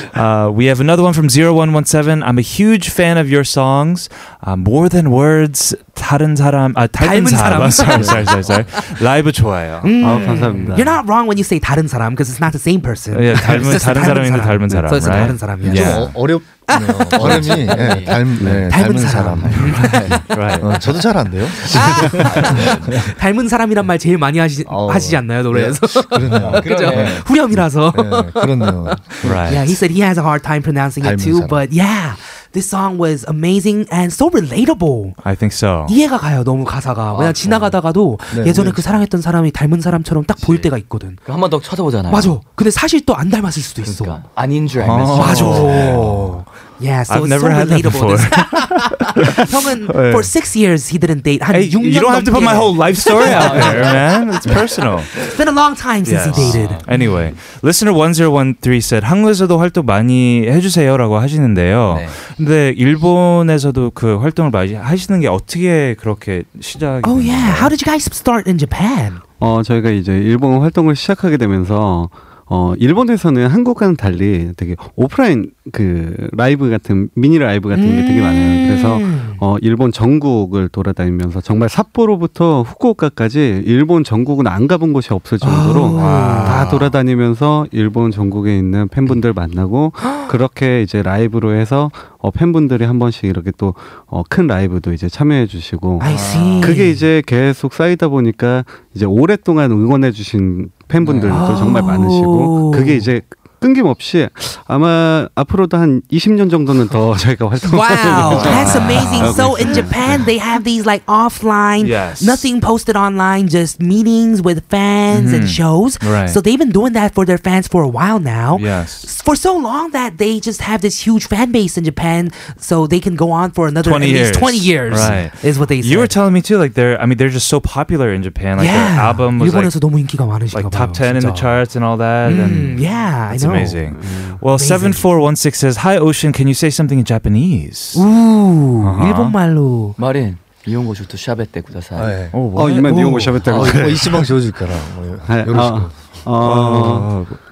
Uh, we have another one from 0117. I'm a huge fan of your songs. Uh, more than words, 다른 사람, 아, 닮은, 닮은 사람. 사람. sorry, sorry, sorry, sorry. 라이브 좋아요. 아, 감사합니다. You're not wrong when you say 다른 사람 because it's not the same person. Yeah, 네. 예, 닮은, It's just 다른 사람인데 닮은 사람. So it's a right? 네, 다른 사람이야. 좀 Yeah. 어, 어렵네요. 발음이 예, 닮, 네, 닮은 닮은 사람. 아, Right. 어, 저도 잘 안 돼요. 닮은 사람이란 말 제일 많이 하시, 어. 하시지 않나요 노래에서? 그러네요. 그죠? 예, 후렴이라서. 예, 그렇네요. Right. Yeah, he said he has a hard time pronouncing it 닮은 too, 사람. but yeah, this song was amazing and so relatable. I think so. 이해가 가요 너무 가사가. 왜냐 지나가다가도 아, 어. 네, 예전에 우리- 그 사랑했던 사람이 닮은 사람처럼 딱 보일 때가 있거든. 한 번 더 쳐다보잖아요. 맞아. 근데 사실 또 안 닮았을 수도 있어. 그러니까 아닌 줄 어. 알면서. 맞아. Yeah, so I've it's so never had that relatable. before. 형은 for six years he didn't date. 한 Hey, 6년 you don't have to put 넘게 my whole life story out there, man. It's personal. It's been a long time since he Yes. dated. Anyway, listener 1013 said 한국에서도 활동 많이 해주세요라고 하시는데요. 네. 근데 일본에서도 그 활동을 많이 하시는 게 어떻게 그렇게 시작이? Oh 된 yeah, 건가요? how did you guys start in Japan? 어, 저희가 이제 일본 활동을 시작하게 되면서 어, 일본에서는 한국과는 달리 되게 오프라인 그 라이브 같은 미니 라이브 같은 게 음. 되게 많아요. 그래서 어, 일본 전국을 돌아다니면서 정말 삿포로부터 후쿠오카까지 일본 전국은 안 가본 곳이 없을 정도로 아. 다 돌아다니면서 일본 전국에 있는 팬분들 만나고 그렇게 이제 라이브로 해서 어, 팬분들이 한 번씩 이렇게 또 어, 큰 라이브도 이제 참여해 주시고 I see. 그게 이제 계속 쌓이다 보니까 이제 오랫동안 응원해 주신 팬분들도 네. 정말 아우. 많으시고 그게 이제 끊김없이 아마 앞으로도 한 20년 정도는 아, 네. 더 어, 저희가 활동을 Wow, that's amazing. So in Japan, they have these like offline, Yes. nothing posted online, just meetings with fans and Mhm. shows. Right. So they've been doing that for their fans for a while now. Yes. For so long that they just have this huge fan base in Japan, so they can go on for another at 20 least years. 20 years. Right. Is what they said. You were telling me too, like they're. I mean, they're just so popular in Japan. Like their album was like, 일본에서 너무 인기가 많으신가 like 봐요. top ten in the 진짜. charts and all that. 음, and Mm, yeah, I it's know. 음, amazing. Well, seven four one six says, "Hi, Ocean. Can you say something in Japanese?" 우 아하. 일본 말로 마린 이용고 슈트 샵에 때 구다사. 네. Oh, 어, what? 이만 니온고 샤베타. 어, 이거 이시방 지워줄 거라. 뭐, 네. 네, 어. 어, 요러시고. 아, あ